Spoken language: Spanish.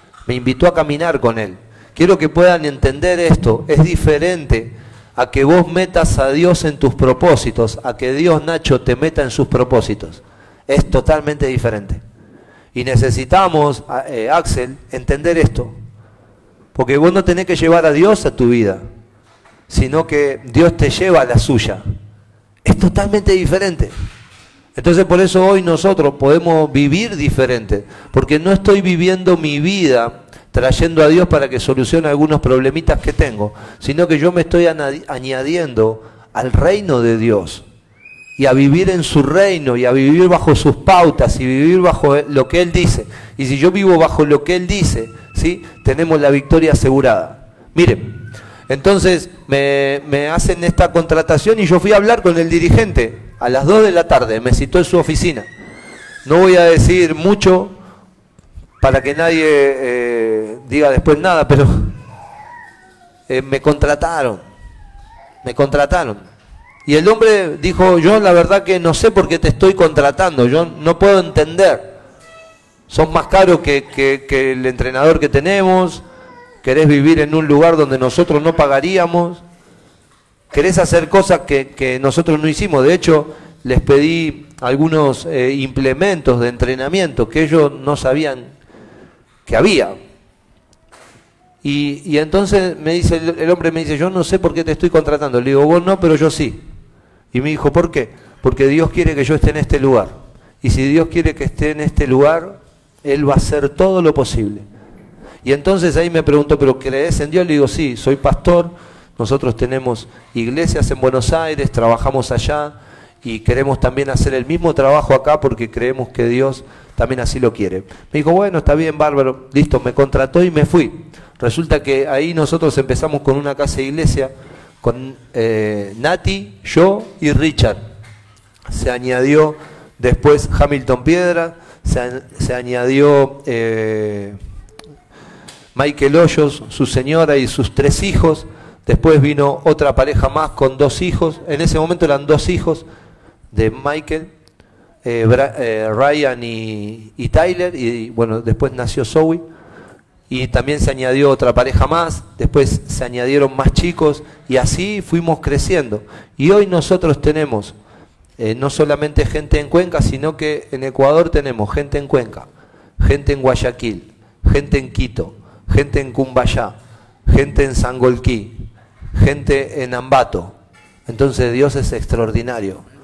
Me invitó a caminar con Él. Quiero que puedan entender esto. Es diferente a que vos metas a Dios en tus propósitos, a que Dios, Nacho, te meta en sus propósitos. Es totalmente diferente. Y necesitamos, eh, Axel, entender esto. Porque vos no tenés que llevar a Dios a tu vida, sino que Dios te lleva a la suya es totalmente diferente. Entonces por eso hoy nosotros podemos vivir diferente, porque no estoy viviendo mi vida trayendo a Dios para que solucione algunos problemitas que tengo, sino que yo me estoy añadiendo al reino de Dios y a vivir en su reino y a vivir bajo sus pautas y vivir bajo lo que Él dice. Y si yo vivo bajo lo que Él dice, tenemos la victoria asegurada. Miren, entonces me, me hacen esta contratación y yo fui a hablar con el dirigente a las 2 de la tarde, me citó en su oficina. No voy a decir mucho para que nadie eh, diga después nada, pero eh, me contrataron, me contrataron. Y el hombre dijo, yo la verdad que no sé por qué te estoy contratando, yo no puedo entender. Son más caros que, el entrenador que tenemos, querés vivir en un lugar donde nosotros no pagaríamos, querés hacer cosas que, nosotros no hicimos. De hecho, les pedí algunos eh, implementos de entrenamiento que ellos no sabían que había. Y, entonces me dice el, el, hombre me dice, yo no sé por qué te estoy contratando. Le digo, vos no, pero yo sí. Y me dijo, ¿por qué? Porque Dios quiere que yo esté en este lugar. Y si Dios quiere que esté en este lugar, Él va a hacer todo lo posible. Y entonces ahí me preguntó, ¿pero crees en Dios? Le digo, sí, soy pastor, nosotros tenemos iglesias en Buenos Aires, trabajamos allá y queremos también hacer el mismo trabajo acá porque creemos que Dios también así lo quiere. Me dijo, bueno, está bien, bárbaro, listo, me contrató y me fui. Resulta que ahí nosotros empezamos con una casa de iglesia con eh, Nati, yo y Richard. Se añadió después Hamilton Piedra, se, añadió eh, Michael Hoyos, su señora y sus tres hijos. Después vino otra pareja más con dos hijos. En ese momento eran dos hijos de Michael, eh, Ryan y, y, Tyler. Y bueno, después nació Zoe y también se añadió otra pareja más, después se añadieron más chicos y así fuimos creciendo. Y hoy nosotros tenemos eh, no solamente gente en Cuenca, sino que en Ecuador tenemos gente en Cuenca, gente en Guayaquil, gente en Quito, gente en Cumbayá, gente en Sangolquí, gente en Ambato. Entonces Dios es extraordinario.